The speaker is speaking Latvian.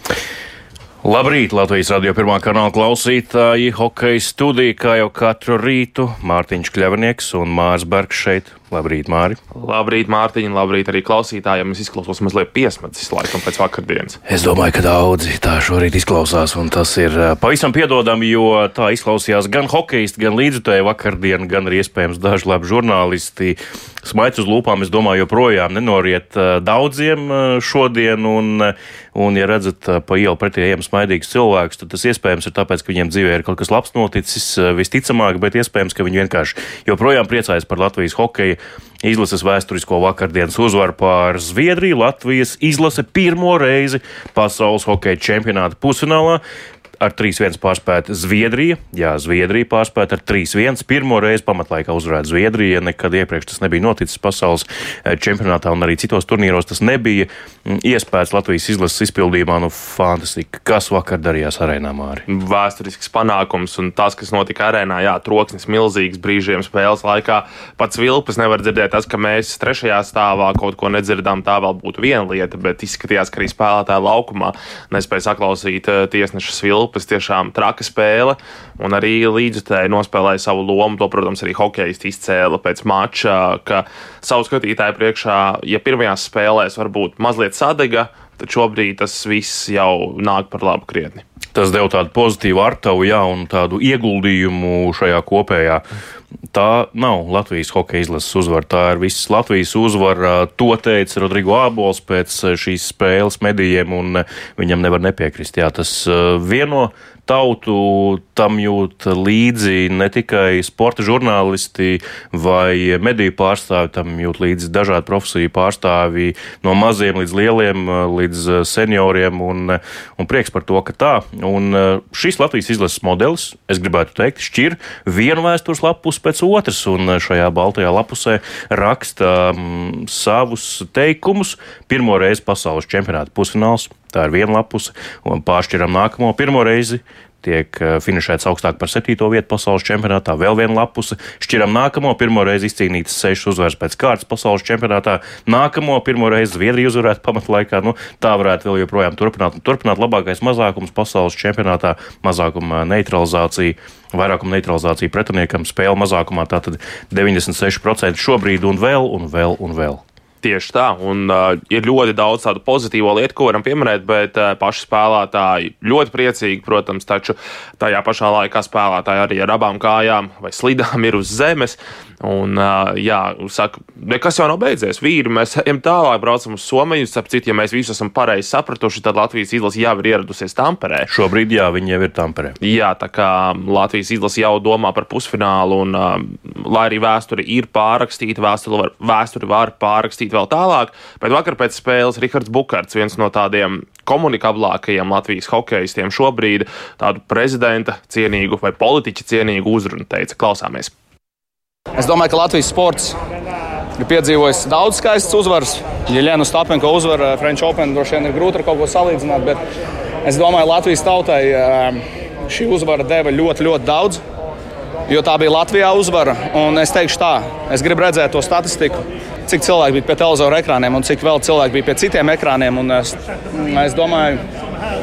Labrīt, Latvijas radio pirmā kanāla klausītāji, hokeja studija, kā jau katru rītu, Mārtiņš Kļavnieks un Mārs Bergs šeit Labrīt, Māri. Labrīt, Mārtiņ, labrīt arī klausītājiem. Es izklausos mazliet piesmacis laikam pēc vakardienas. Es domāju, ka daudzi tā šorīt izklausās, un tas ir pavisam piedodami, jo tā izklausījās gan hokejisti, gan līdzutēji vakardien, gan arī iespējams daži labi žurnālisti. Smaids uz lūpām, es domāju, joprojām nenoriet daudziem šodien, un, un ja redzat pa ielu pretī ejam smaidīgus cilvēkus, tad tas iespējams ir tāpēc, ka viņiem dzīvē ir kaut kas labs noticis, visticamāk, bet iespējams, ka viņi vienkārši joprojām priecājas par Latvijas hokeju Izlases vēsturisko vakardienas uzvaru pār Zviedriju. Latvijas izlase pirmo reizi pasaules hokeja čempionāta pusfinālā ar 3-1 pārspēta Zviedrija. Jā, Zviedrija pārspēta ar 3-1. Pirmo reizi pamatlaikā uzvarēta Zviedrija. Nekad iepriekš tas nebija noticis pasaules eh, čempionātā un arī citos turnīros. Tas nebija mm, iespējas Latvijas izlases izpildījumā. Nu, fantastika. Kas vakar darījās arēnā Māri? Vēsturisks panākums un tas, kas notika arēnā, jā, troksnis milzīgs brīžiem spēles laikā. Pats vilpas nevar dzirdēt tas, ka mēs trešajā stāvā kaut ko nedzirdām. Tā vēl būtu viena lieta, bet izskatījās, ka arī spēlētāji laukumā nespēja saklausīt eh, tiesneša svilpu grupas tiešām traka spēle, un arī līdzutēji nospēlēja savu lomu. To, protams, arī hokeisti izcēla pēc mača, ka savu skatītāju priekšā, ja pirmajās spēlēs varbūt mazliet sadega, tad šobrīd tas viss jau nāk par labu krietni. Tas deva tādu pozitīvu artavu, jā, un tādu ieguldījumu šajā kopējā. Tā nav Latvijas hokeja izlases uzvara, tā ir visas Latvijas uzvara. To teica Rodrigo Ābols pēc šīs spēles medijiem, un viņam nevar nepiekrist. Jā, tas vieno tautu tam jūt līdzi ne tikai sporta žurnālisti vai mediju pārstāvi, tam jūt līdzi dažādi profesiju pārstāvi no maziem līdz lieliem, līdz senioriem, un, un prieks par to, ka tā. Un šis Latvijas izlases modelis, es gribētu teikt, šķir vienu vēstures lapus pēc otras, un šajā baltajā lapusē raksta um, savus teikumus. Pirmo reizi pasaules čempionāta pusfināls Tā ir viena lapuse, un pāršķiram nākamo pirmo reizi. Tiek eh, finišēts augstāk par septīto vietu pasaules čempionātā, vēl viena lapuse. Šķiram nākamo, pirmo reizi izcīnītas sešas uzvaras pēc kārtas pasaules čempionātā. Nākamo, pirmo reizi Zviedrija uzvarēta pamatlaikā. Nu, tā varētu vēl joprojām turpināt. Turpināt labākais mazākums pasaules čempionātā, mazākuma neutralizācija, vairākuma neutralizācija pretiniekam, spēle mazākumā. Tātad 96% šobrīd un vēl un vēl un vēl. Tieši tā, un uh, ir ļoti daudz tādu pozitīvo lietu, ko varam pieminēt, bet uh, paši spēlētāji ļoti priecīgi, protams, taču tajā pašā laikā spēlētāji arī ar abām kājām vai slidām ir uz zemes. Un, uh, jā, saka, nekas jau nav beidzies. Vīri, mēs ejam tālāk, braucam uz Somiju. Starp citu, ja mēs visi esam pareizi sapratuši, tad Latvijas izlase jau ir ieradusies Tamperē. Šobrīd, jā, viņi jau ir Tamperē. Jā, tā kā Latvijas izlase jau domā par pusfinālu, un uh, lai arī vēsture ir pārrakstīta, vēsturi var, vēsturi var pārrakstīt vēl tālāk, bet vakar pēc spēles Rihards Bukārts, viens no tādiem komunikablākajiem Latvijas hokeistiem šobrīd, tādu prezidenta cienīgu vai politiķa cienīgu uzrunu teica. Klausāmies! Es domāju, ka Latvijas sports ir piedzīvojis daudz skaistas uzvaras. Lienu Stapenko uzvara French Open droši vien ir grūti ar kaut ko salīdzināt, bet es domāju, Latvijas tautai ehm, šī uzvara deva ļoti, ļoti daudz. Jo tā bija Latvijā uzvara, un es teikšu tā, es gribu redzēt to statistiku, cik cilvēki bija pie televizora ekrāniem un cik vēl cilvēki bija pie citiem ekrāniem. Es, es domāju,